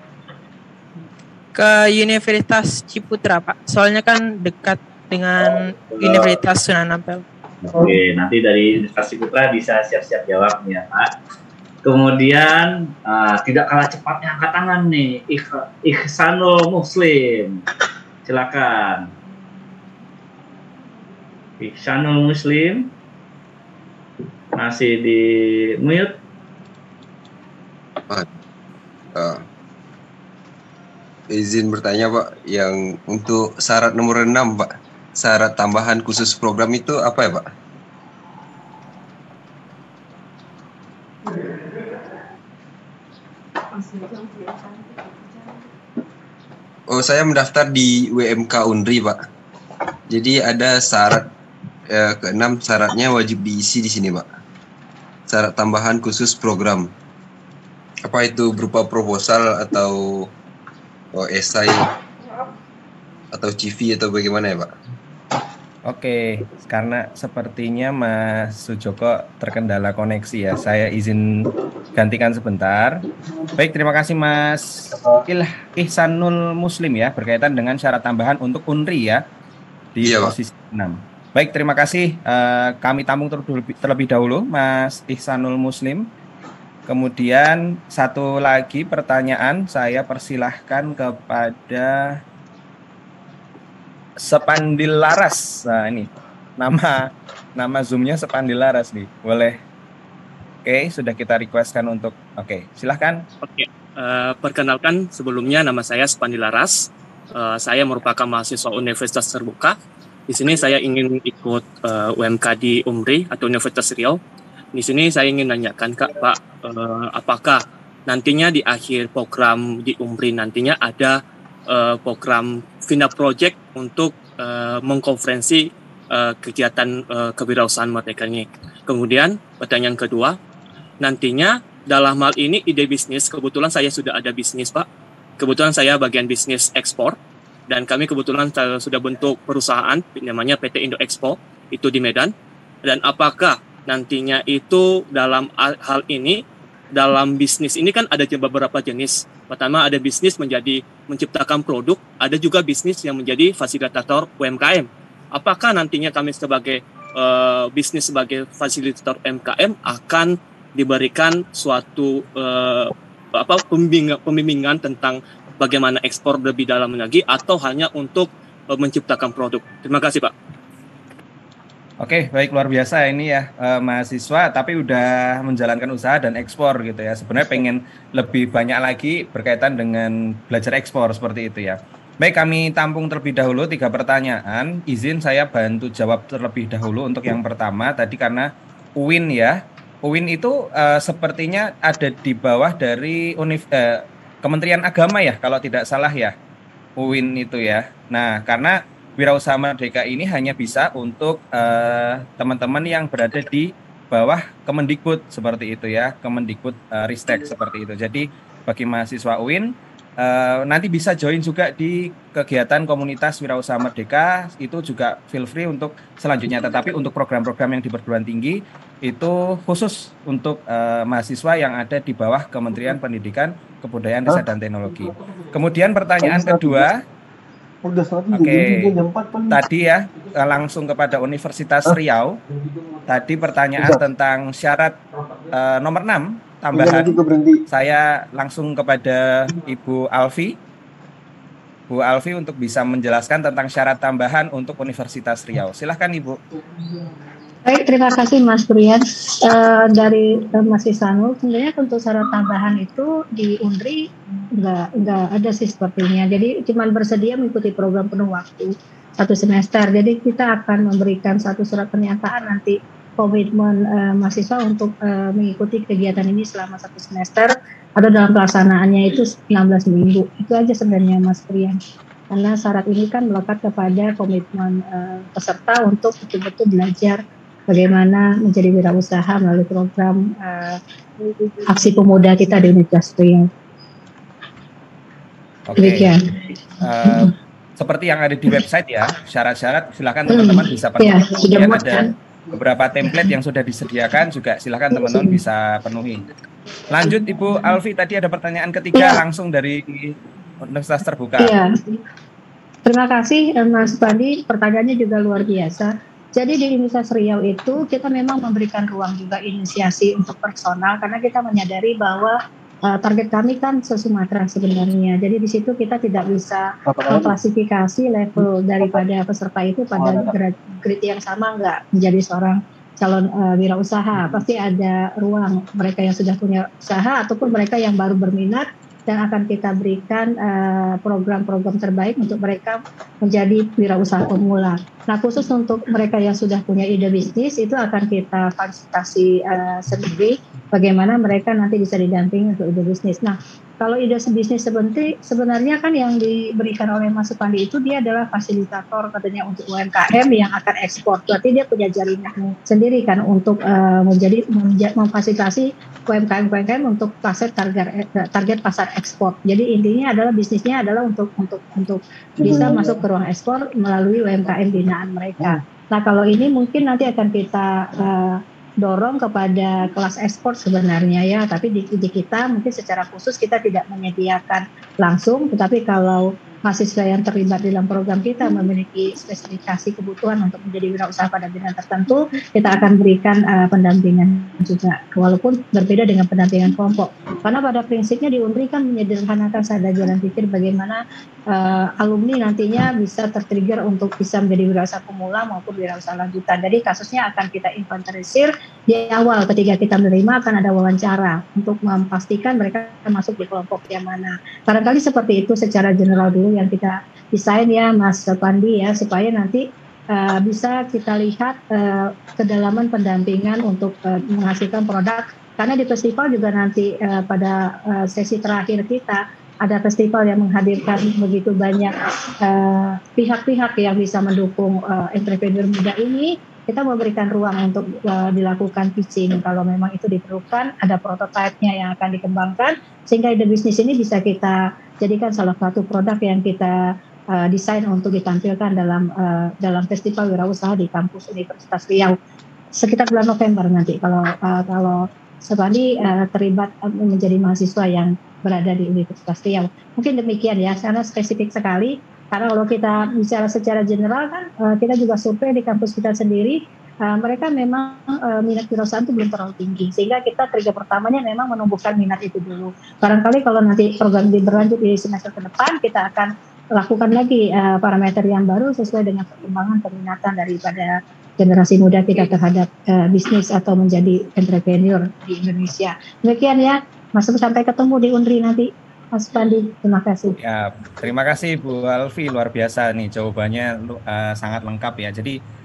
Ke Universitas Ciputra Pak, soalnya kan dekat dengan oh, Universitas Sunan Ampel. Oke, nanti dari Universitas Ciputra bisa siap-siap jawab nih ya Pak. Kemudian uh, tidak kalah cepatnya angkat tangan nih Ik Muslim. Silakan. Ihsanul Muslim masih di mute. Uh, izin bertanya Pak, yang untuk syarat nomor 6 Pak, syarat tambahan khusus program itu apa ya Pak? Oh, saya mendaftar di WMK Unri, Pak. Jadi ada syarat eh, keenam syaratnya wajib diisi di sini, Pak. Syarat tambahan khusus program. Apa itu berupa proposal atau Oh, esai atau CV atau bagaimana ya, Pak? Oke, karena sepertinya Mas Sujoko terkendala koneksi ya. Saya izin gantikan sebentar. Baik, terima kasih Mas Ilah Ihsanul Muslim ya berkaitan dengan syarat tambahan untuk UNRI ya di Iya, posisi 6. Baik, terima kasih. Eh, kami tampung terlebih, terlebih dahulu Mas Ihsanul Muslim. Kemudian satu lagi pertanyaan saya persilahkan kepada Sepandil Laras. Nah, ini nama nama Zoom-nya Sepandil Laras nih. Boleh. Oke, sudah kita requestkan untuk Oke, silahkan. Oke, eh, perkenalkan sebelumnya nama saya Spandi Laras. Eh, saya merupakan mahasiswa Universitas Terbuka. Di sini saya ingin ikut eh, UMK di UMRI atau Universitas Riau. Di sini saya ingin nanyakan Kak, Pak, eh, apakah nantinya di akhir program di UMRI nantinya ada eh, program Vina Project untuk eh, mengkonferensi eh, kegiatan eh, kewirausahaan mereka ini. Kemudian pertanyaan kedua, nantinya dalam hal ini ide bisnis kebetulan saya sudah ada bisnis pak kebetulan saya bagian bisnis ekspor dan kami kebetulan sudah bentuk perusahaan namanya PT Indo Expo itu di Medan dan apakah nantinya itu dalam hal ini dalam bisnis ini kan ada beberapa jenis pertama ada bisnis menjadi menciptakan produk ada juga bisnis yang menjadi fasilitator UMKM apakah nantinya kami sebagai eh, bisnis sebagai fasilitator UMKM akan diberikan suatu eh, apa pembimbingan, tentang bagaimana ekspor lebih dalam lagi atau hanya untuk eh, menciptakan produk. Terima kasih Pak. Oke, baik luar biasa ini ya eh, mahasiswa tapi udah menjalankan usaha dan ekspor gitu ya. Sebenarnya pengen lebih banyak lagi berkaitan dengan belajar ekspor seperti itu ya. Baik, kami tampung terlebih dahulu tiga pertanyaan. Izin saya bantu jawab terlebih dahulu untuk yang pertama tadi karena UIN ya. UIN itu eh, sepertinya ada di bawah dari univ, eh, Kementerian Agama ya kalau tidak salah ya. UIN itu ya. Nah, karena Wirausaha Merdeka ini hanya bisa untuk eh, teman-teman yang berada di bawah Kemendikbud seperti itu ya, Kemendikbud eh, Ristek seperti itu. Jadi bagi mahasiswa UIN eh, nanti bisa join juga di kegiatan komunitas Wirausaha Merdeka itu juga feel free untuk selanjutnya. Tetapi untuk program-program yang di perguruan tinggi itu khusus untuk eh, mahasiswa yang ada di bawah Kementerian Pendidikan, Kebudayaan, Riset dan Teknologi. Kemudian pertanyaan kedua, Udah Oke. jadi jam 4 paling. tadi ya langsung kepada Universitas Riau. Tadi pertanyaan tentang syarat eh, nomor 6 tambahan. berhenti. Saya langsung kepada Ibu Alfi. Bu Alfi untuk bisa menjelaskan tentang syarat tambahan untuk Universitas Riau. Silahkan Ibu. Baik, terima kasih Mas Brian. Eh, dari eh, Mas Isanul, sebenarnya untuk syarat tambahan itu di UNRI nggak nggak ada sih sepertinya. Jadi cuma bersedia mengikuti program penuh waktu satu semester. Jadi kita akan memberikan satu surat pernyataan nanti komitmen eh, mahasiswa untuk eh, mengikuti kegiatan ini selama satu semester atau dalam pelaksanaannya itu 19 minggu. Itu aja sebenarnya Mas Brian. Karena syarat ini kan melekat kepada komitmen eh, peserta untuk betul-betul belajar bagaimana menjadi wirausaha melalui program eh, aksi pemuda kita di Universitas Riau. Oke. Demikian. Eh, seperti yang ada di website ya, syarat-syarat silakan Hmm, teman-teman bisa penuhi. ya, sudah Kemudian ada kan? beberapa template yang sudah disediakan juga silakan teman-teman bisa penuhi. Lanjut Ibu Alfi tadi ada pertanyaan ketiga Iya. langsung dari Universitas Terbuka. Iya. Terima kasih eh, Mas Bandi, pertanyaannya juga luar biasa. Jadi di Universitas Riau itu kita memang memberikan ruang juga inisiasi untuk personal karena kita menyadari bahwa eh, target kami kan se-Sumatera sebenarnya. Jadi di situ kita tidak bisa mengklasifikasi level daripada peserta itu pada grade, yang sama nggak menjadi seorang calon eh, wirausaha. Pasti ada ruang mereka yang sudah punya usaha ataupun mereka yang baru berminat dan akan kita berikan eh, program-program terbaik untuk mereka menjadi wirausaha pemula. Nah, khusus untuk mereka yang sudah punya ide bisnis itu akan kita fasilitasi eh, sendiri bagaimana mereka nanti bisa didampingi untuk ide bisnis. Nah, kalau ide bisnis sebenarnya sebenarnya kan yang diberikan oleh Mas Supandi itu dia adalah fasilitator katanya untuk UMKM yang akan ekspor. Berarti dia punya jaringan sendiri kan untuk uh, menjadi memfasilitasi UMKM UMKM untuk pasar target target pasar ekspor. Jadi intinya adalah bisnisnya adalah untuk untuk untuk bisa masuk ke ruang ekspor melalui UMKM binaan mereka. Nah kalau ini mungkin nanti akan kita uh, dorong kepada kelas ekspor sebenarnya ya, tapi di, di kita mungkin secara khusus kita tidak menyediakan langsung, tetapi kalau mahasiswa yang terlibat dalam program kita memiliki spesifikasi kebutuhan untuk menjadi wirausaha pada bidang tertentu, kita akan berikan uh, pendampingan juga, walaupun berbeda dengan pendampingan kelompok. Karena pada prinsipnya di UNRI kan menyederhanakan sadar jalan pikir bagaimana uh, alumni nantinya bisa tertrigger untuk bisa menjadi wirausaha pemula maupun wirausaha lanjutan. Jadi kasusnya akan kita inventarisir di awal ketika kita menerima akan ada wawancara untuk memastikan mereka masuk di kelompok yang mana. Barangkali seperti itu secara general dulu yang kita desain ya Mas Pandi ya supaya nanti uh, bisa kita lihat uh, kedalaman pendampingan untuk uh, menghasilkan produk. Karena di festival juga nanti uh, pada uh, sesi terakhir kita ada festival yang menghadirkan begitu banyak pihak-pihak uh, yang bisa mendukung uh, entrepreneur muda ini kita memberikan ruang untuk uh, dilakukan pitching kalau memang itu diperlukan ada prototipenya yang akan dikembangkan sehingga ide bisnis ini bisa kita jadikan salah satu produk yang kita uh, desain untuk ditampilkan dalam uh, dalam festival wirausaha di kampus Universitas Riau sekitar bulan November nanti. Kalau uh, kalau Sebandi uh, terlibat menjadi mahasiswa yang berada di Universitas Riau. Mungkin demikian ya karena spesifik sekali karena kalau kita bicara secara general kan uh, kita juga survei di kampus kita sendiri uh, mereka memang uh, minat wirausahaan itu belum terlalu tinggi sehingga kita trigger pertamanya memang menumbuhkan minat itu dulu. Barangkali kalau nanti program ini berlanjut di semester ke depan kita akan lakukan lagi uh, parameter yang baru sesuai dengan perkembangan peminatan daripada generasi muda kita terhadap uh, bisnis atau menjadi entrepreneur di Indonesia. Demikian ya, Mas sampai ketemu di Unri nanti. Mas Pandi, terima kasih. Ya, terima kasih Bu Alfi, luar biasa nih jawabannya uh, sangat lengkap ya. Jadi